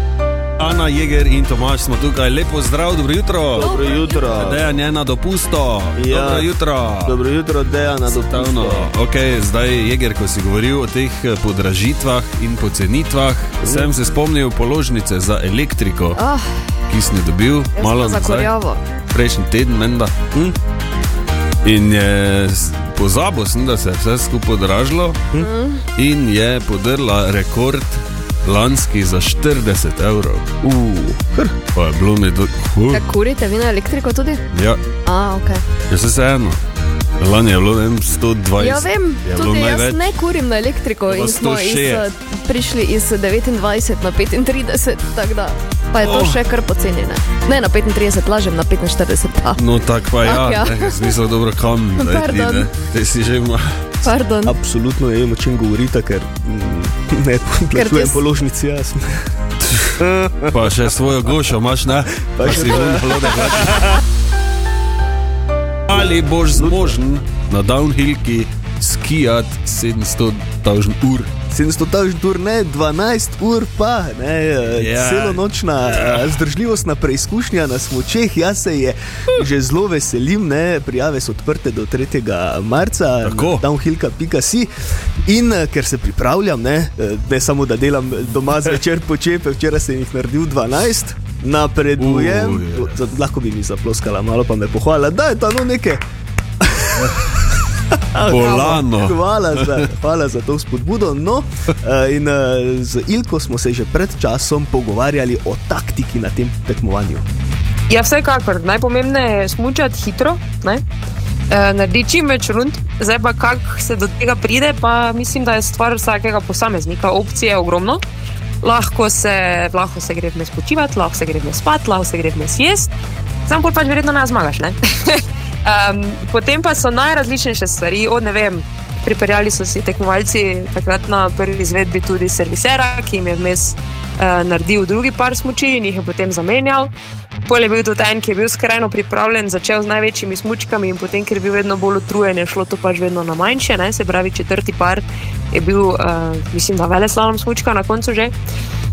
Ana Jeger in Tomaš smo tukaj, lepo zdrav, dobro jutro. Dobro jutro. Dejan je na dopustu, Ja. dobro jutro. Dobro jutro, Dejana, Enostavno, okay, zdaj je Jeger, ko si govoril o teh eh, podražitvah in pocenitvah, sem se spomnil položnice za elektriko, Ah, ki sem jo dobil jaz malo sem za nazaj, Hm. korjavo. prejšnji teden, menda. Hm. In je s- pozabil sem, da se je vse skupaj podražilo Hm. in je podrla rekord lanski za 40 evrov. Pa je bilo mi do... Huh, Kaj kurite, vi na elektriko tudi? ja, A, ok. ja se vseeno. Lani je bilo ne vem, 120. Ja, vem, je bilo tudi jaz največ. ne kurim na elektriko Bilo in smo iz, 160. eh, prišli iz 29 na 35, tako da pa je to Oh. še kar pocenjeno. Ne na 35, lažem na 45. A, No, tako pa ja, Ah, ja. ja. smisel dobro kam, da ti Pardon. ne, te si že ima. pardon. Absolutno ne vem, o čem govorite, ker mm, ne plačujem ja, s- položnici jaz. Pa še svojo gošo imaš, ne? Pa si vun plode Ali boš zmožen na downhillki skijat 700 tavžn ur? 700 tažn tur ne, 12 ur pa, ne, Ja. yeah. celonočna eh, zdržljivostna preizkušnja na smočeh. Jaz se je že zelo veselim, ne, prijave so odprte do 3. marca, Tako. downhillka.si. In eh, ker se pripravljam, ne, eh, ne samo da delam doma zvečer počepe, včeraj sem jih naredil 12. Napredujem, Uj. ja. uh, lahko bi mi zaploskala, malo pa me pohvala, da je to no nekaj. Polano. Hvala za, hvala za to spodbudo. No, eh, in eh, z Ilko smo se že pred časom pogovarjali o taktiki na tem tekmovanju. Ja, vsekakor. Najpomembneje je smučati hitro, ne? e, narediti čim več rund, zdaj pa kako se do tega pride, pa mislim, da je stvar vsakega posameznika. Opcije je ogromno. Lahko se, lahko se gre vmes počivati, lahko se gre vmes spati, lahko se gre vmes jesti, sam pol pač verjetno ne zmagaš. Ne? um, potem pa so najrazličnejše stvari, od ne vem. Pripeljali so si tekmovalci takrat na prvi izvedbi tudi servisera, ki jim je vmes eh, naredil drugi par smoči in jih je potem zamenjal. Pol je bil tudi en, ki je bil skrajno pripravljen, začel z največjimi smočkami in potem, ker je bil vedno bolj utrujen, je šlo to pač vedno na manjše. Ne? Se pravi, četrti par je bil, uh, mislim, da veleslalom smočka na koncu že.